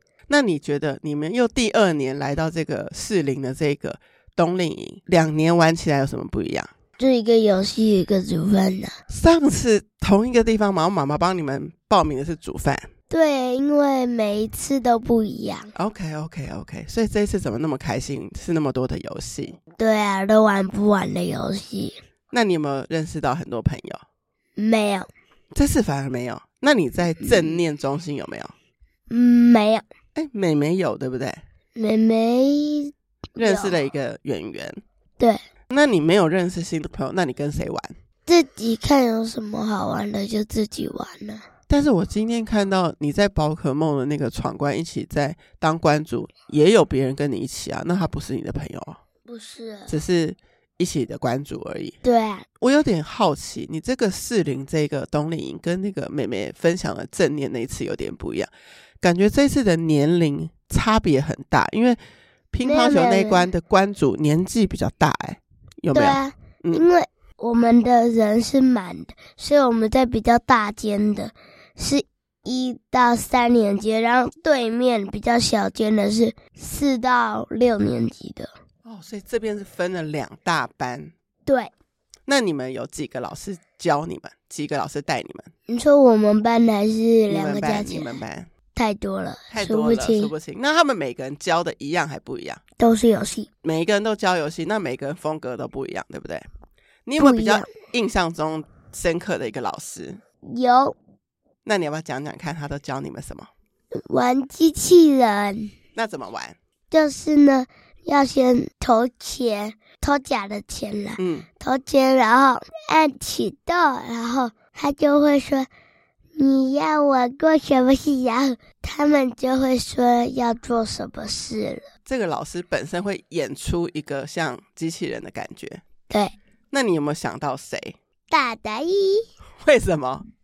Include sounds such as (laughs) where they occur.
那你觉得你们又第二年来到这个士林的这个冬令营，两年玩起来有什么不一样？就一个游戏，一个煮饭的。上次同一个地方，毛妈妈帮你们报名的是煮饭。对，因为每一次都不一样。 OK OK OK，所以这一次怎么那么开心？是那么多的游戏？对啊，都玩不完的游戏。那你有没有认识到很多朋友？没有，这次反而没有。那你在正念中心有没有？嗯，没有，哎，妹妹有对不对？妹妹认识了一个演员。对，那你没有认识新的朋友，那你跟谁玩？自己看有什么好玩的就自己玩啊了。但是我今天看到你在宝可梦的那个闯关一起在当关主，也有别人跟你一起啊，那他不是你的朋友啊，不是？只是一起的关主而已。对啊，我有点好奇，你这个适龄这个冬令营跟那个妹妹分享的正念那一次有点不一样，感觉这次的年龄差别很大，因为乒乓球没有没有那一关的关主年纪比较大、哎，有没对有？啊，嗯因为我们的人是满的，所以我们在比较大间的是一到三年级，然后对面比较小间的是四到六年级的。哦，所以这边是分了两大班。对，那你们有几个老师教你们？几个老师带你们？你说我们班的还是你两们个加班，起你来们班太多了，太数多不了，数清，不清。那他们每个人教的一样还不一样？都是游戏。每一个人都教游戏，那每个人风格都不一样，对不对？你有没有不比一较样印象中深刻的一个老师？有那你要不要讲讲看，他都教你们什么？玩机器人，那怎么玩？就是呢，要先投钱，投假的钱啦，嗯，投钱，然后按启动，然后他就会说你要我做什么事，然后他们就会说要做什么事了。这个老师本身会演出一个像机器人的感觉。对，那你有没有想到谁？ (laughs) 大大一，为什么